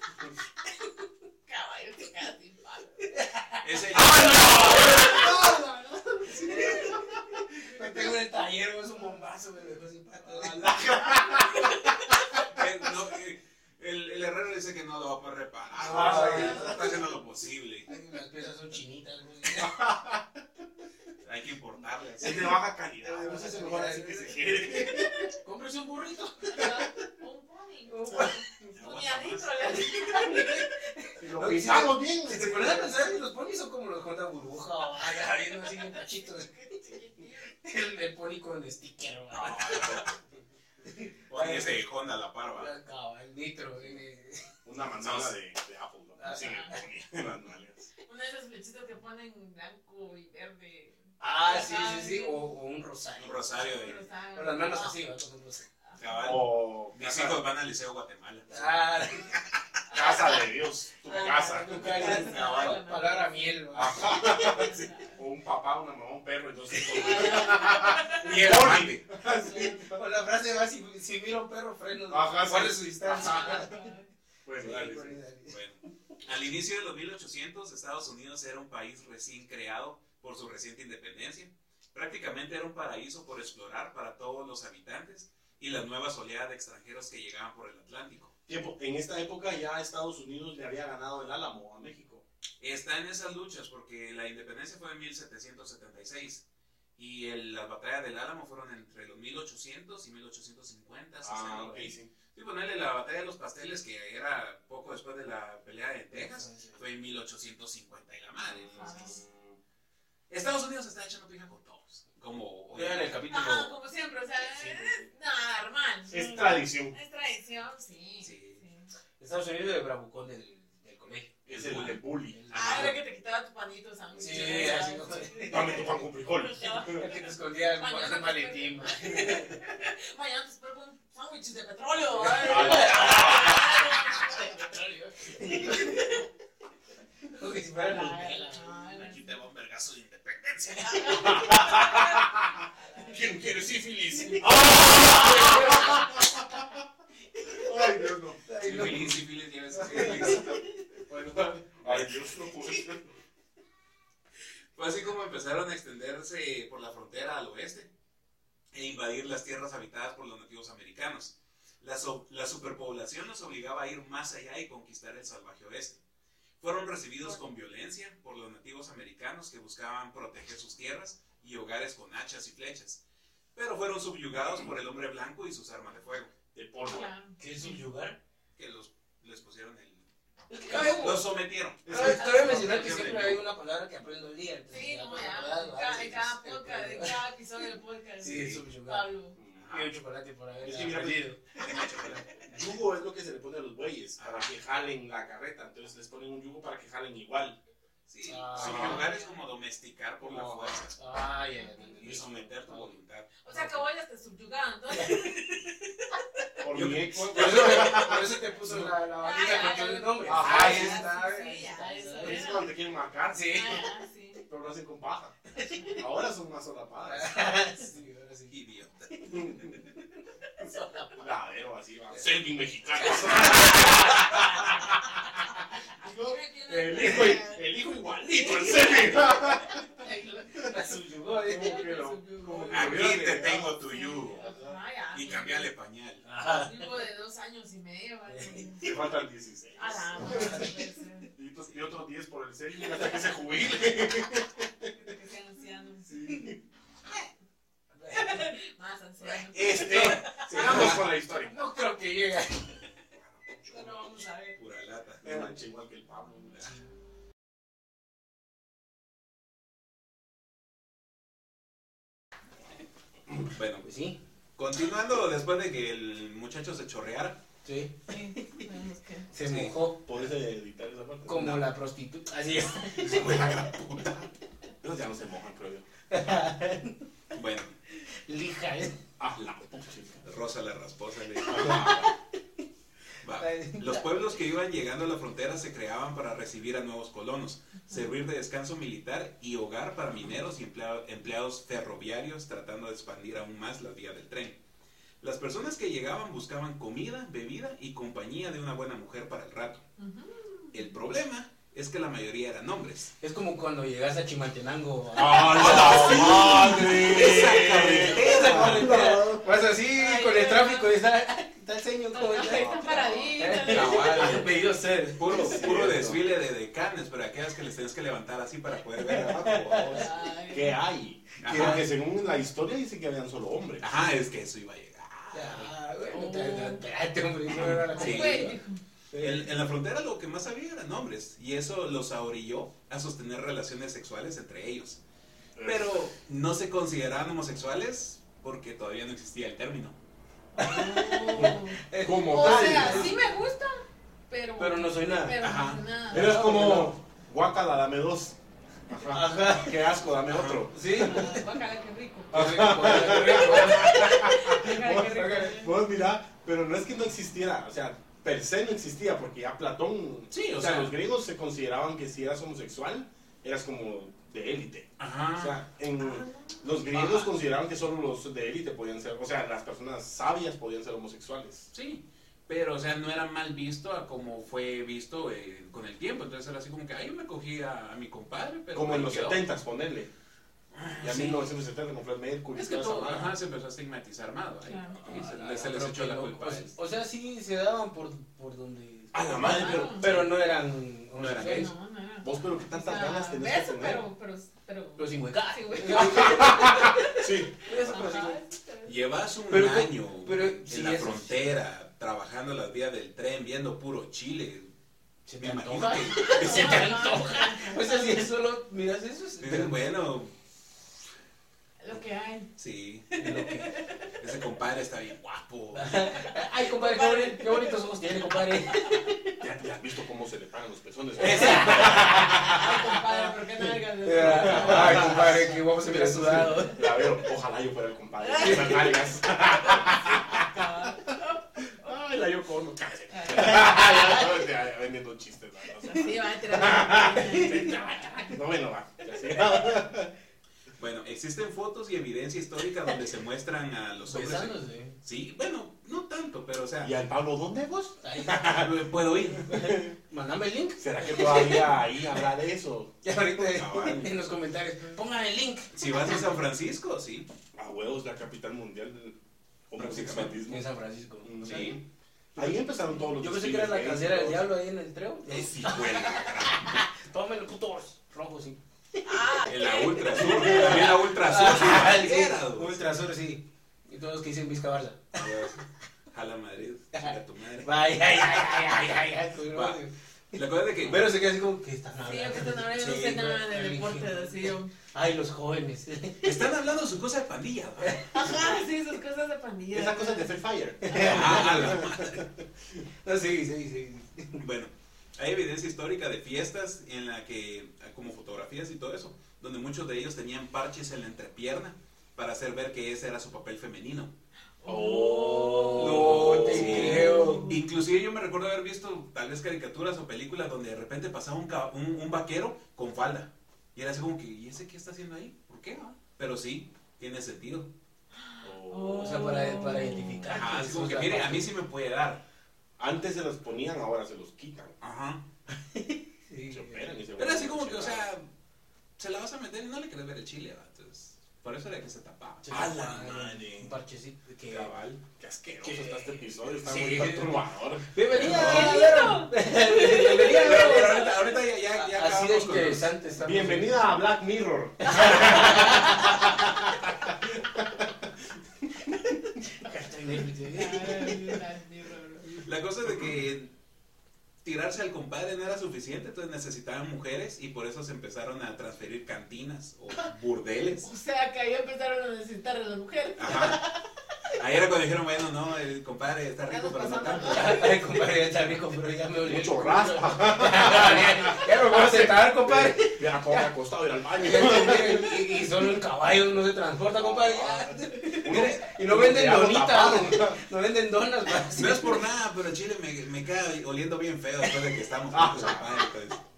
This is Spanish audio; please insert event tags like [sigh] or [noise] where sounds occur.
Caballo que queda sin palo. Ese Me tengo en el taller, es un bombazo, me dejó sin pato. [laughs] eh, no, eh, el, el herrero dice que no lo va a poder reparar. Ah, o sea, sí. está haciendo lo posible. Las piezas son chinitas. güey. Hay que importarle. así. Es de baja calidad. No sé si mejor así que se quede. Cómprese un burrito. Un pony. Un Un pony adentro, le hacen. Si lo pisamos bien. Si te pones a pensar que los ponis son como los Honda Burbuja o vaya, viendo así en cachitos. El, el pony con sticker, güey. No, no. Oye, ese de Honda la parva. Ah, cabal, nitro, eh. Una manzana de, de Apple, ¿no? Ah, Sin el pony en las nalgas. Una de esas flechitas que ponen blanco y verde. Ah, sí, sí, sí. O, o un Un rosario. rosario Pero de está- Con las manos así, va, con un rosario. cabal. O [laughs] Mis hijos van al Liceo Guatemala. Ah, Casa de Dios, tu casa. Tu casa, Cabal. Palabra miel. ¿no? Ajá, sí. O un papá, una mamá, un perro, entonces. Y el amante. Sí. O la frase va, si, si mira un perro, freno. Ajá, Guarde sí. su distancia. Ah, Ajá. Pues, Bueno, dale, pues, sí. Bueno, al inicio de los 1800, Estados Unidos era un país recién creado por su reciente independencia. Prácticamente era un paraíso por explorar para todos los habitantes y las nuevas oleadas de extranjeros que llegaban por el Atlántico. Tiempo. En esta época ya Estados Unidos le había ganado el Álamo a México. Está en esas luchas porque la independencia fue en 1776 y el- las batallas del Álamo fueron entre los 1800 y 1850. 60 por ahí. Ah, sí. Ah, Sí, ponele la batalla de los pasteles que era poco después de la pelea de Texas. Fue en 1850 y la madre. entonces. Estados Unidos está echando pija con todos. Como Vean el Ajá, capítulo. Ah, como siempre, o sea, Sí. es- nada, hermano. Es tradición. Es tradición, sí. Sí. sí. Estados Unidos de bravucón del, del colegio. Es el de bully. Ah, era que te quitaba tu panito, Sam. Sí, así como- Dame tu pan con frijoles. El que te escondía el Mañana el maletín. Mañana te espero con sándwiches de [laughs] petróleo. ay. Como que si fuera Nutella. Aquí te va un vergazo de [laughs] independencia. ¿Quién quiere sífilis? Ay, Dios, no. Ay, no. Feliz, sí, feliz, ya ves, feliz. Bueno, Ay, Dios, no puede ser. Fue así como empezaron a extenderse por la frontera al oeste e invadir las tierras habitadas por los nativos americanos. La, so- la superpoblación los obligaba a ir más allá y conquistar el salvaje oeste. Fueron recibidos con violencia por los nativos americanos que buscaban proteger sus tierras y hogares con hachas y flechas, pero fueron subyugados por el hombre blanco y sus armas de fuego, De polvo. Claro. ¿Qué es un lugar? que los, les pusieron el... Es que cabe Los sometieron. Cabe cabe mencionar que siempre hay una palabra que aprendo el día. entonces Sí, ya no, con la ya. palabra En lo cada, haces, en cada este, podcast, en cada episodio del podcast. Sí, es subyugar. Pablo. Y un chocolate por ahí. Es que mira, aprendido. Yugo es lo que se le pone a los bueyes para que jalen la carreta. Entonces les ponen un yugo para que jalen igual. Sí, Ah. subyugar es como domesticar por la Como- fuerza. Ay, ay, ay, y someter tu voluntad. O sea, caballas te subyugaban, entonces. Por Yo- mi ex. Por eso, por eso te puso la, la Ay, bandita ay, con todo el nombre. Ajá, Ahí sí, está, sí, ahí ya, está, ahí eso está. Es cuando te quieren marcar, sí. Ah, sí. Pero lo hacen con paja. Ahora son más [laughs] solapadas. Sí, ahora sí. Idiota. Ladero así va. Selvi mexicano. Mira quién es. El hijo, el hijo igualito, el selfie. [laughs] La subyugó, ¿eh? Como que lo- Subyugó. como- Aquí te tengo tu yugo. Ah, ya, Y sí. cambiale pañal. Ajá. Vivo de dos años y medio. ¿vale? Te faltan 16. A la madre, Y, pues, y otros 10 por el selfie hasta que se jubile. que sean ancianos. Sí. Más ancianos. Este, sigamos con la historia. No creo que llegue. Bueno, vamos a ver. Pura lata. Me manché igual que el Pablo. Bueno, Pues sí. continuando después de que el muchacho se [laughs] chorreara. Sí. Sí, tenemos que. Se mojó. ¿Podés editar esa parte? Como No. la prostituta. Así es. Hijo de la gran puta. Esos ya no se mojan, creo yo. Bueno, Lija, ¿eh? Ah, la puta. Rosa la rasposa le [laughs] Ah, Va. Los pueblos que iban llegando a la frontera se creaban para recibir a nuevos colonos, servir de descanso militar y hogar para mineros y emplea- empleados ferroviarios tratando de expandir aún más la vía del tren. Las personas que llegaban buscaban comida, bebida y compañía de una buena mujer para el rato. Ujú. El problema es que la mayoría eran hombres. Es como cuando llegas a Chimaltenango. ¡A Ah, la Esa madre! Esa carretera. Vas así, Ay, con el no. tráfico. y Está, está el señor como Ahí está. están paraditas. [laughs] Cabal. Me dio sed. Puro, Sí, puro cierto. desfile de decanes, pero aquellas que les tienes que levantar así para poder ver abajo. vamos. Ay. ¿Qué hay? Que- Ajá. Que según la historia dicen que habían solo hombres. Ajá, es que eso iba a llegar. Ya, Ah, bueno, te- te- espérate, hombre. no era la Sí. Güey, dijo, En, en la frontera lo que más había eran hombres, y eso los ahorilló a sostener relaciones sexuales entre ellos. Pero no se consideraban homosexuales porque todavía no existía el término. "Oh". como O tal. sea, sí me gusta, pero. Pero no soy nada. pero no Ajá. soy nada. Pero es No. como, guácala, dame dos. Ajá. Ajá. Qué asco, dame Ajá. otro. Sí. Ah, guácala, qué rico. Ajá. Guácala, qué rico. Pues mira, pero no es que no existiera, o sea, per se no existía, porque ya Platón, Sí, o sea, los griegos se consideraban que si eras homosexual, eras como de élite. O Ajá. sea, en, los griegos consideraban que solo los de élite podían ser, o sea, las personas sabias podían ser homosexuales. Sí. Pero, o sea, no era mal visto a como fue visto eh, con el tiempo. Entonces era así como que, ay, yo me cogí a, a mi compadre, pero. Como ahí en los quedó. Ah, 70s, ponerle. Y a Sí. 1970 con Fred Mercury. Es que toda esa todo, mara. ajá, se empezó a estigmatizar armado. ahí. Claro. Y se, Ah, se les pero echó qué la loco. culpa a ellos. O sea, sí se daban por, por donde. A la madre, pero Ah. Pero no eran. No eran homosexuales. gays. No, no. vos, pero qué tantas Ah, ganas tenés beso, que tener. pero, pero, pero. Pero sin hueca. Sí, güey. Sí, Eso, pero sin Ajá, hueca. pero- Llevas un Pero- año pero en si la eso- frontera, trabajando las vías del tren, viendo puro Chile. Se Me te imagino antoja. que [laughs] Se te antoja. O sea, si es solo. Miras eso. es- dices, bueno, Lo que hay. sí, es lo que- ese compadre está bien guapo. Ay, compadre, qué boni- qué bonitos ojos tiene, compadre. ya, ya has visto cómo se le pagan los pezones. [laughs] Ay, compadre, ¿por qué nalgas? Ay, compadre, qué guapo se mira sudado. La veo, ojalá yo fuera el compadre. Esas nalgas. Ay, la yo con cállate. Ya, ya, ya, Vendiendo chistes. ¿no? Sí, va a tirar. No me lo va. Ya sé. Bueno, existen fotos y evidencia histórica donde se muestran a los hombres. Besándose. ¿eh? Sí, bueno, no tanto, pero o [laughs] sea, ¿Y al Pablo dónde vos? Ay, puedo ir. Mandame el link. ¿Será que todavía ahí habrá de eso? Ya ahorita Cabal. en los comentarios. Pongan el link. Si vas a San Francisco, sí. A huevos, la capital mundial del homosexualismo. En San Francisco. Mm, Sí. Ahí empezaron todos los Yo pensé que era la desfiles ¿eh? casera del gays, todos. diablo ahí en el treo. Es igual. Tómelo, putos. Rojo, sí. En la Ultra Sur. También la Ultra Sur. Ah, sí, cualquiera, sí. güey. Ultrasur, sí. Y todos que dicen Vizca Barça. Dios. Jala Madrid. Chinga tu madre. Ay, ay, ay, ay, ay, ay, ay. Va. La cosa es de que. Pero se queda así como que están Sí, yo hablando. que te no Sí, sé nada de religión. deporte, así yo. Ay, los jóvenes. [laughs] Están hablando su cosa de pandilla, ¿verdad? Ajá, sí, esas cosas de pandilla. Esa cosa de Free Fire. Ah, a la [laughs] madre. No, sí, sí, sí. Bueno, hay evidencia histórica de fiestas en la que, como fotografías y todo eso, donde muchos de ellos tenían parches en la entrepierna para hacer ver que ese era su papel femenino. Oh, no te creo. Inclusive yo me recuerdo haber visto tal vez caricaturas o películas donde de repente pasaba un, ca- un, un vaquero con falda. Y era así como que, ¿y ese qué está haciendo ahí? ¿Por qué? va?" Pero sí, tiene sentido. Oh. O sea, para, para identificar. Ajá, Ah, así es como que, mire, a mí sí me puede dar. Antes se los ponían, ahora se los quitan. Ajá. Sí. Se operan y se Pero vuelven así como que, o cheladas. sea, se la vas a meter y no le querés ver el chile, va. Entonces, por eso era que se tapaba. Sí. A la madre. Un parchecito. Que... Cabal, qué asqueroso ¿Qué? está este episodio, está Sí. muy perturbador. Bienvenida, No. Vero. Bienvenida, Pero Vero. ahorita, ahorita ya, ya, ya Así de acabamos con los- interesante estamos. Bienvenida a Black Mirror. La cosa es de que tirarse al compadre no era suficiente, entonces necesitaban mujeres y por eso se empezaron a transferir cantinas o burdeles. O sea, que ahí empezaron a necesitar a las mujeres. Ajá. Ahí era cuando dijeron, bueno, no, el compadre está rico, pero no tanto. [laughs] Ay, compadre, ya está rico, pero ya me olvidé. Mucho [laughs] raspa. ya me voy a sentar, compadre. Mira cómo me ha costado ir al baño. Y, y solo el caballo no se transporta, ah, compadre. ya. Mire, Y no venden algo donitas, tapado. no venden donas. para- No es por nada, pero Chile me, me cae oliendo bien feo después de que estamos Ah. con tu compadre.